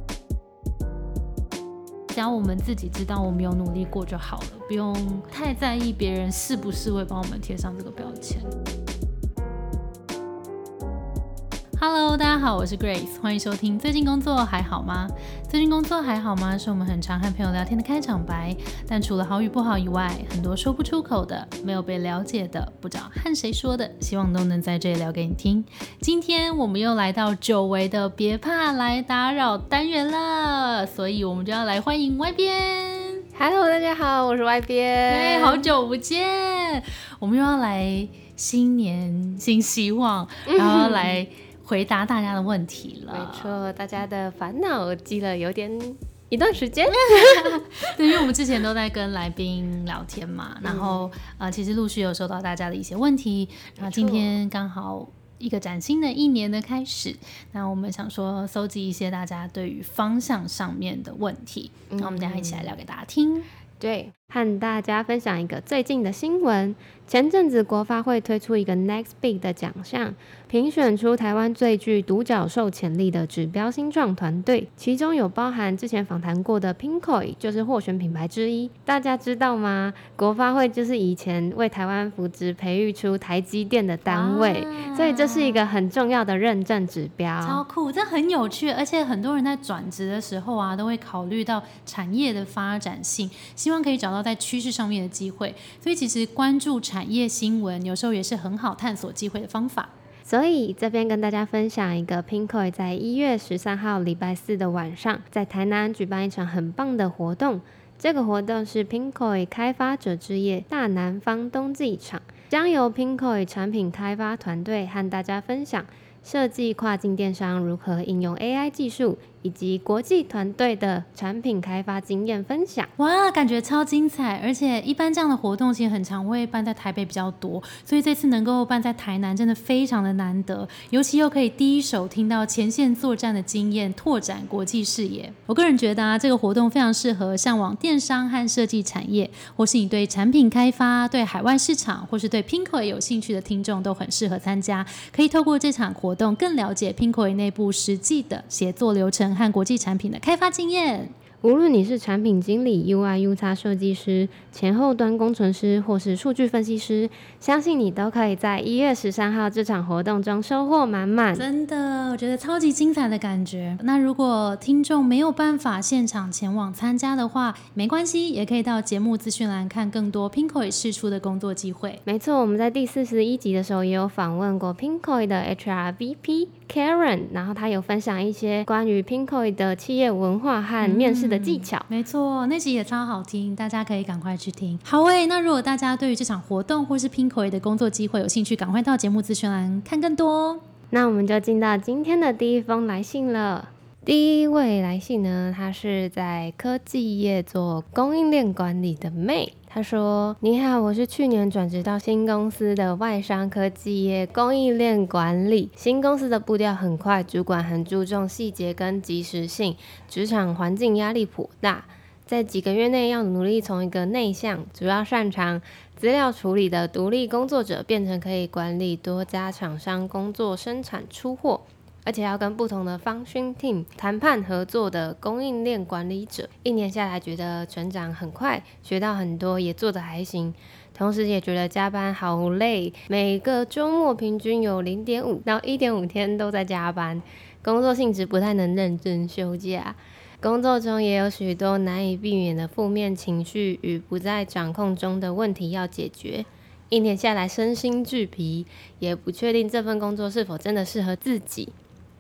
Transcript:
只要我们自己知道我们有努力过就好了，不用太在意别人是不是会帮我们贴上这个标签。Hello，大家好，我是 Grace，欢迎收听。最近工作还好吗？最近工作还好吗？是我们很常和朋友聊天的开场白。但除了好与不好以外，很多说不出口的、没有被了解的、不知道和谁说的，希望都能在这里聊给你听。今天我们又来到久违的别怕来打扰单元了，所以我们就要来欢迎外边。Hello，大家好，我是外边。哎，好久不见，我们又要来新年新希望，然后来。回答大家的问题了，没错，大家的烦恼积了有点一段时间。对，因为我们之前都在跟来宾聊天嘛，然后呃，其实陆续有收到大家的一些问题，然后今天刚好一个崭新的一年的开始，那我们想说搜集一些大家对于方向上面的问题，那我们等下一起来聊给大家听。对，和大家分享一个最近的新闻。前阵子国发会推出一个 Next Big 的奖项，评选出台湾最具独角兽潜力的指标新创团队，其中有包含之前访谈过的 Pinkoi，就是获选品牌之一。大家知道吗？国发会就是以前为台湾扶植培育出台积电的单位，所以这是一个很重要的认证指标。超酷，这很有趣，而且很多人在转职的时候啊，都会考虑到产业的发展性，希望可以找到在趋势上面的机会。所以其实关注产业新闻有时候也是很好探索机会的方法，所以这边跟大家分享一个 Pinkoi 在一月十三号礼拜四的晚上，在台南举办一场很棒的活动。这个活动是 Pinkoi 开发者之夜大南方冬季场，将由 Pinkoi 产品开发团队和大家分享设计跨境电商如何应用 AI 技术。以及国际团队的产品开发经验分享，哇，感觉超精彩！而且一般这样的活动其实很常会办在台北比较多，所以这次能够办在台南真的非常的难得，尤其又可以第一手听到前线作战的经验，拓展国际视野。我个人觉得啊，这个活动非常适合向往电商和设计产业，或是你对产品开发、对海外市场，或是对 Pinko 有兴趣的听众都很适合参加。可以透过这场活动更了解 Pinko 内部实际的协作流程。和国际产品的开发经验。无论你是产品经理、UI、UX 设计师、前后端工程师，或是数据分析师，相信你都可以在一月十三号这场活动中收获满满。真的，我觉得超级精彩的感觉。那如果听众没有办法现场前往参加的话，没关系，也可以到节目资讯栏看更多 Pinkoi 试出的工作机会。没错，我们在第四十一集的时候也有访问过 Pinkoi 的 HR VP Karen，然后他有分享一些关于 Pinkoi 的企业文化和面试。的技巧，没错，那集也超好听，大家可以赶快去听。好诶，那如果大家对于这场活动或是拼口 i 的工作机会有兴趣，赶快到节目资讯栏看更多。那我们就进到今天的第一封来信了。第一位来信呢，他是在科技业做供应链管理的妹。他说：“你好，我是去年转职到新公司的外商科技业供应链管理。新公司的步调很快，主管很注重细节跟及时性，职场环境压力颇大。在几个月内，要努力从一个内向、主要擅长资料处理的独立工作者，变成可以管理多家厂商工作、生产、出货。”而且要跟不同的方勋 team 谈判合作的供应链管理者，一年下来觉得成长很快，学到很多，也做得还行。同时也觉得加班好累，每个周末平均有零点五到一点五天都在加班，工作性质不太能认真休假。工作中也有许多难以避免的负面情绪与不在掌控中的问题要解决。一年下来身心俱疲，也不确定这份工作是否真的适合自己。